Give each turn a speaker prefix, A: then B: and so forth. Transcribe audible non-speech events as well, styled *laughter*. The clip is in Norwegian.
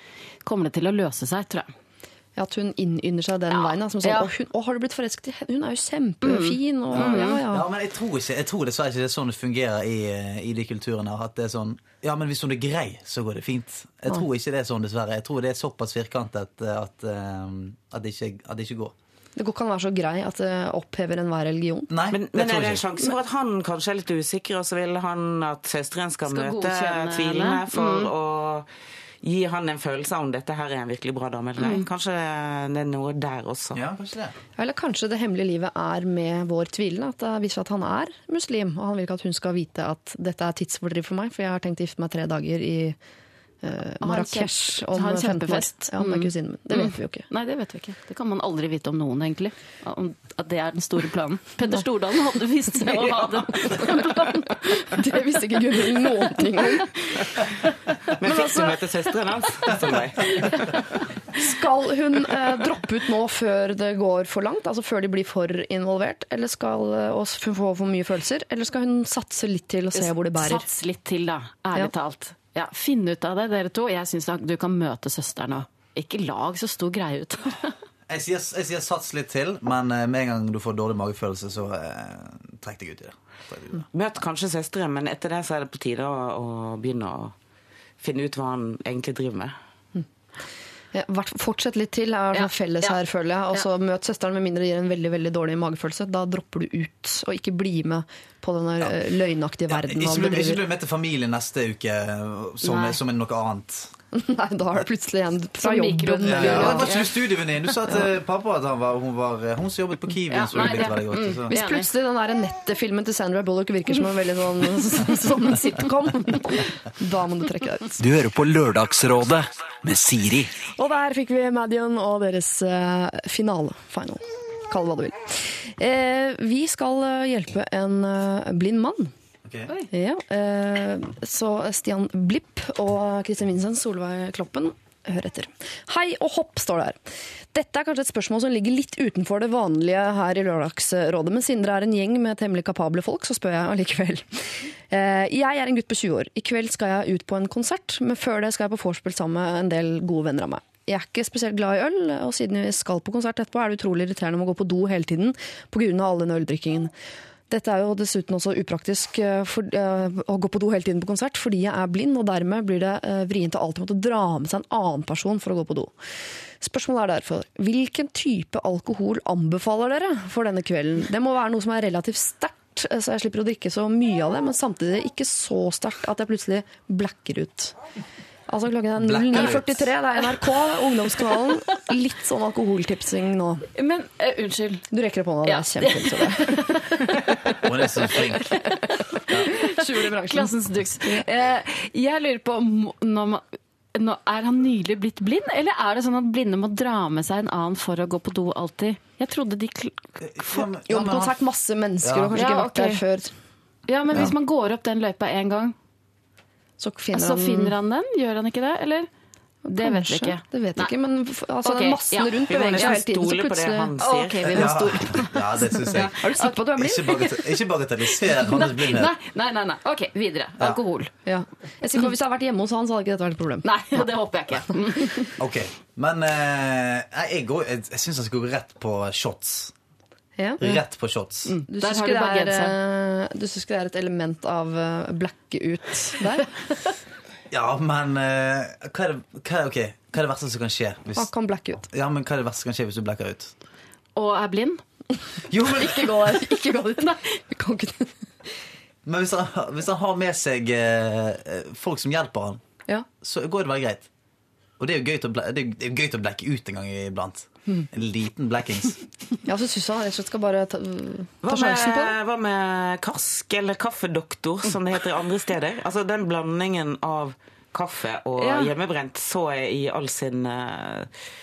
A: kommer det til å løse seg, tror jeg.
B: Ja, At hun innynder seg den
A: Ja.
B: veien. da, Som sånn,
A: Ja.
B: å, hun, å, har du blitt forelsket i henne? Hun er jo kjempefin. Og, ja, ja.
C: Ja, men jeg tror ikke jeg tror dessverre ikke det er sånn det fungerer i, i de kulturene. At det er sånn Ja, men hvis hun er grei, så går det fint. Jeg tror ikke det er sånn, dessverre. Jeg tror det er såpass firkantet at, eh, at, det, ikke, at det ikke går.
B: Det går ikke an å være så grei at det opphever enhver religion.
C: Nei,
D: Men,
C: det
D: men er det en sjanse for at han kanskje er litt usikker, og så vil han at søsteren skal,
A: Skal
D: møte tvilende for
A: Mm.
D: å gi han en følelse av om dette her er en virkelig bra dame eller ei? Kanskje det er noe der også.
C: Ja, kanskje det.
B: Eller kanskje det hemmelige livet er med vår tvilende. At det viser at han er muslim, og han vil ikke at hun skal vite at dette er tidsfordriv for meg, for jeg har tenkt å gifte meg tre dager i Marrakech om
A: ha
B: 15 år. Ja, med
A: Mm.
B: kusinen min. Det vet vi jo ikke.
A: Nei, det vet vi ikke. Det kan man aldri vite om noen, egentlig. Om at det er den store planen. *laughs* Petter Stordalen hadde visst seg å ha *laughs* den planen.
B: Det visste ikke Gunhild noen ting om.
D: Men fikk du møte søsteren hans? Solveig? *laughs*
B: Skal hun eh, droppe ut nå før det går for langt, altså før de blir for involvert, eller skal eh, og få for mye følelser, eller skal hun satse litt til og se hvor det bærer?
A: Sats litt til, da. Ærlig
B: Ja.
A: talt. Ja, Finn ut av det, dere to. Jeg syns du kan møte søsteren òg. Ikke lag så stor greie ut. *laughs*
C: Jeg sier, jeg sier sats litt til, men eh, med en gang du får dårlig magefølelse, så eh, trekk deg ut i det. Trekk deg ut i det.
D: Møt kanskje søsteren, men etter det så er det på tide å, å begynne å finne ut hva han egentlig driver med.
B: Ja, Fortsett litt til, er
A: Ja.
B: felles
A: Ja.
B: her, føler jeg. Og så møt søsteren med mindre det gir en veldig veldig dårlig magefølelse. Da dropper du ut, og ikke bli med på den der eh, løgnaktige
C: Ja,
B: verden
C: ikke bli- ikke bli med til familien neste uke som, som er noe annet. *laughs*
B: Nei, da er det plutselig en fra
A: Som
B: jobben.
C: Ja, ja. Det Var ikke du studievenninne? Du sa til pappa at han var, hun var hun som jobbet på Kiwi.
A: Ja, nei, det-
C: godt. mm,
B: Hvis plutselig den der nettefilmen til Sandra Bullock virker som en veldig sånn *laughs* *laughs* som en sitcom, da må du trekke deg ut.
E: Du hører på Lørdagsrådet med Siri.
B: Og der fikk vi Madian og deres uh, finale. Final. Kall det hva du vil. Eh, vi skal eh, hjelpe en uh, blind mann.
C: Ok.
B: Ja, eh, så Stian Blipp og Kristin Vincent, Solveig Kloppen, hør etter. Hei og hopp, står det her. Dette er kanskje et spørsmål som ligger litt utenfor det vanlige her i Lørdagsrådet, men siden dere er en gjeng med temmelig kapable folk, så spør jeg allikevel. Eh, jeg er en gutt på 20 år. I kveld skal jeg ut på en konsert, men før det skal jeg på vorspiel sammen med en del gode venner av meg. Jeg er ikke spesielt glad i øl, og siden vi skal på konsert etterpå, er det utrolig irriterende å gå på do hele tiden pga. all den øldrikkingen. Dette er jo dessuten også upraktisk eh, for, uh, å gå på do hele tiden på konsert, fordi jeg er blind, og dermed blir det uh, vrient å alltid måtte dra med seg en annen person for å gå på do. Spørsmålet er derfor, hvilken type alkohol anbefaler dere for denne kvelden? Det må være noe som er relativt sterkt, så jeg slipper å drikke så mye av det, men samtidig ikke så sterkt at jeg plutselig blacker ut. Altså klokken er
C: Blacker
B: 09.43, det er NRK, ungdomskanalen. Litt sånn alkoholtipsing nå.
A: Men uh, unnskyld.
B: Du rekker opp hånda, det er kjempefint. *laughs*
C: Hun er så flink.
A: Klassens duks. Eh, jeg lurer på når man nå, Er han nylig blitt blind, eller er det sånn at blinde må dra med seg en annen for å gå på do alltid? Jeg trodde de kl
C: Ja, men-
B: Jo, på konsert masse mennesker
C: Ja.
B: og kanskje
A: Ja,
B: ikke vært der før.
A: Ja, men hvis man går opp den løypa én gang,
B: Så finner,
A: så finner han den? Gjør han ikke det, eller? Det vet vi ikke.
B: Det vet vi ikke, men altså,
A: okay,
B: den massen
A: ja.
B: rundt beveger seg hele tiden. Så plutselig
D: han sier.
A: Ok, vi må
C: Ja,
A: stole
C: ja, det syns jeg. *laughs*
B: Er du sikker på at du er blind?
C: Ikke, bagate- ikke bagatelliser *laughs* hans blindhet.
A: nei, nei, nei, nei. Ok, videre. Alkohol.
B: Ja. Jeg er sikker på Hvis jeg hadde vært hjemme hos han, så hadde ikke dette vært et problem.
A: Nei, *laughs* det håper jeg ikke.
C: Ok, Men eh, jeg, går- jeg, jeg syns han skal gå rett på shots.
B: Ja.
C: Rett på shots.
B: Du
A: Der
B: syns
A: har
B: ikke,
A: du
B: det er, eh, du syns ikke det er et element av uh, blacke ut der? *laughs*
C: Ja, men eh, hva, er det, hva, er- ok, hva er det verste som kan skje? Hvis,
B: kan blacke ut.
C: ja, men hva er det verste som kan skje hvis du blekker ut?
A: Og er blind? *laughs*
C: Jo, men, *laughs*
B: Ikke gå der. Ikke gå dit. Vi kan ikke
C: men hvis, han, hvis han har med seg eh, folk som hjelper han,
B: Ja.
C: så går det veldig greit. Og det er jo gøy til å, ble, det er, det er gøy til å blekke ut en gang iblant. En liten blackings.
B: ja, så syns jeg rett og slett skal bare ta,
D: Hva
B: ta sjansen på det.
D: hva med karsk, eller kaffedoktor, som det heter andre steder? Altså Den blandingen av kaffe og
A: Ja.
D: hjemmebrent så jeg i all sin eh,